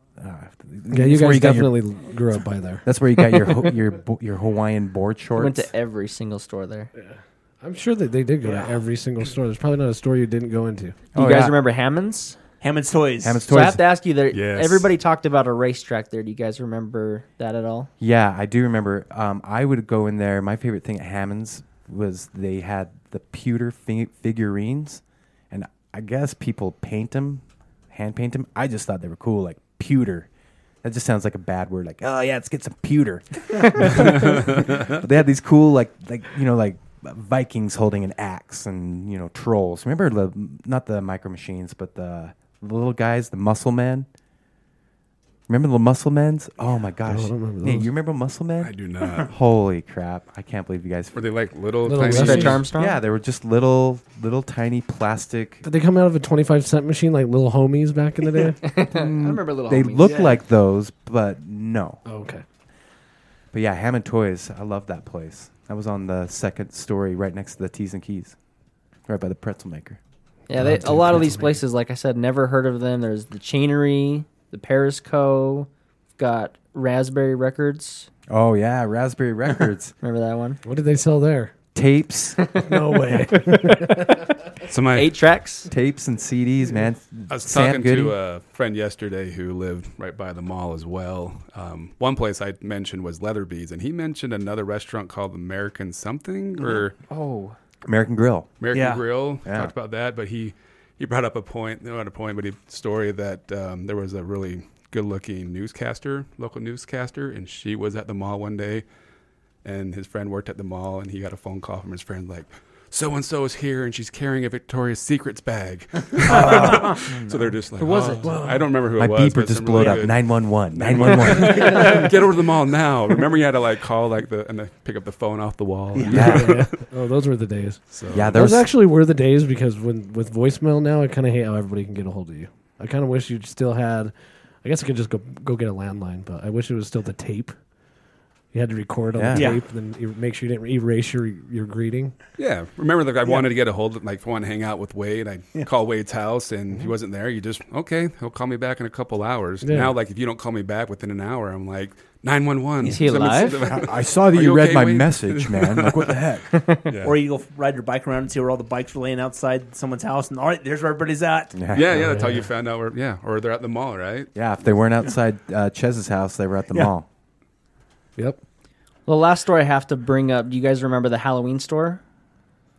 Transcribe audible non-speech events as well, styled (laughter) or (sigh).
Uh, Yeah, that's where you guys got your- definitely grew up by there. that's where you got your ho- (laughs) your bo- your Hawaiian board I shorts. went to every single store there. I'm sure that they did go to every single store. There's probably not a store you didn't go into. Oh, you guys yeah. remember Hammond's? Hammond's Toys. Hammond's So I Toys. have to ask you that Yes. everybody talked about a racetrack there. Do you guys remember that at all? Yeah, I do remember. Um, I would go in there. My favorite thing at Hammond's was they had the pewter fi- figurines, and I guess people paint them, hand paint them. I just thought they were cool, like pewter. That just sounds like a bad word. Like, oh yeah, let's get some pewter. (laughs) but they had these cool, like, like you know, like Vikings holding an axe and you know trolls. Remember the not the micro machines, but the, the little guys, the muscle men. Remember the little muscle men's? Oh my gosh! I don't remember Nate, those. you remember muscle men? I do not. Holy crap! I can't believe you guys. Were they like little, Little tiny? Stretch Stretch Armstrong? Armstrong. Yeah, they were just little, little tiny plastic. Did they come out of a 25 cent machine like little homies back in (laughs) the day? I remember little. They homies. look Yeah. like those, but no. oh, okay. But yeah, Hammond Toys. I love that place. I was on the second story, right next to the Teas and Keys, right by the pretzel maker. Yeah, they, Oh, a dude, lot of that's these places, like I said, never heard of them. There's the Chainery, the Paris Co. We've got Raspberry Records. Oh yeah, (laughs) Raspberry Records Remember that one? What did they sell (laughs) there? tapes, No way. So my Eight tracks. tapes and CDs, man. I was Sam talking Goody. to uh, a friend yesterday who lived right by the mall as well. Um, one place I mentioned was Leatherbees, and he mentioned another restaurant called American something or Oh, American Grill. American Yeah. Grill. Yeah. Talked about that, but he he brought up a point, not a point, but a story that um, there was a really good-looking newscaster, local newscaster, and she was at the mall one day, and his friend worked at the mall, and he got a phone call from his friend like. So and so is here, and she's carrying a Victoria's Secrets (laughs) bag. so they're just like, who was it? I don't remember who My it was. beeper but just some blew really up. good- Nine one (laughs) one. Nine one one. get over to the mall now. Remember, you had to like call like the and then pick up the phone off the wall. (laughs) Yeah, oh, those were the days. So, yeah. There Those was actually were the days because when with voicemail now, I kind of hate how everybody can get a hold of you. I kind of wish you still had. I guess I could just go go get a landline, but I wish it was still the tape. You had to record on the Yeah. tape, then er- make sure you didn't erase your your greeting. yeah. Remember, like I wanted to get a hold of like want to hang out with Wade. I Yeah. call Wade's house and he wasn't there. You just okay. He'll call me back in a couple hours. Yeah. Now, like if you don't call me back within an hour, I'm like nine one one. Is he alive? (laughs) I saw that Are you you read okay, my Wade? message, man. Like (laughs) what the heck? Or you go f- ride your bike around and see where all the bikes are laying outside someone's house, and all right, there's where everybody's at. Yeah, yeah. That's how you found out. Where, yeah, or they're at the mall, right? Yeah, if they weren't outside uh, Chez's house, they were at the Yeah. mall. Yep. the last story I have to bring up. Do you guys remember the Halloween store?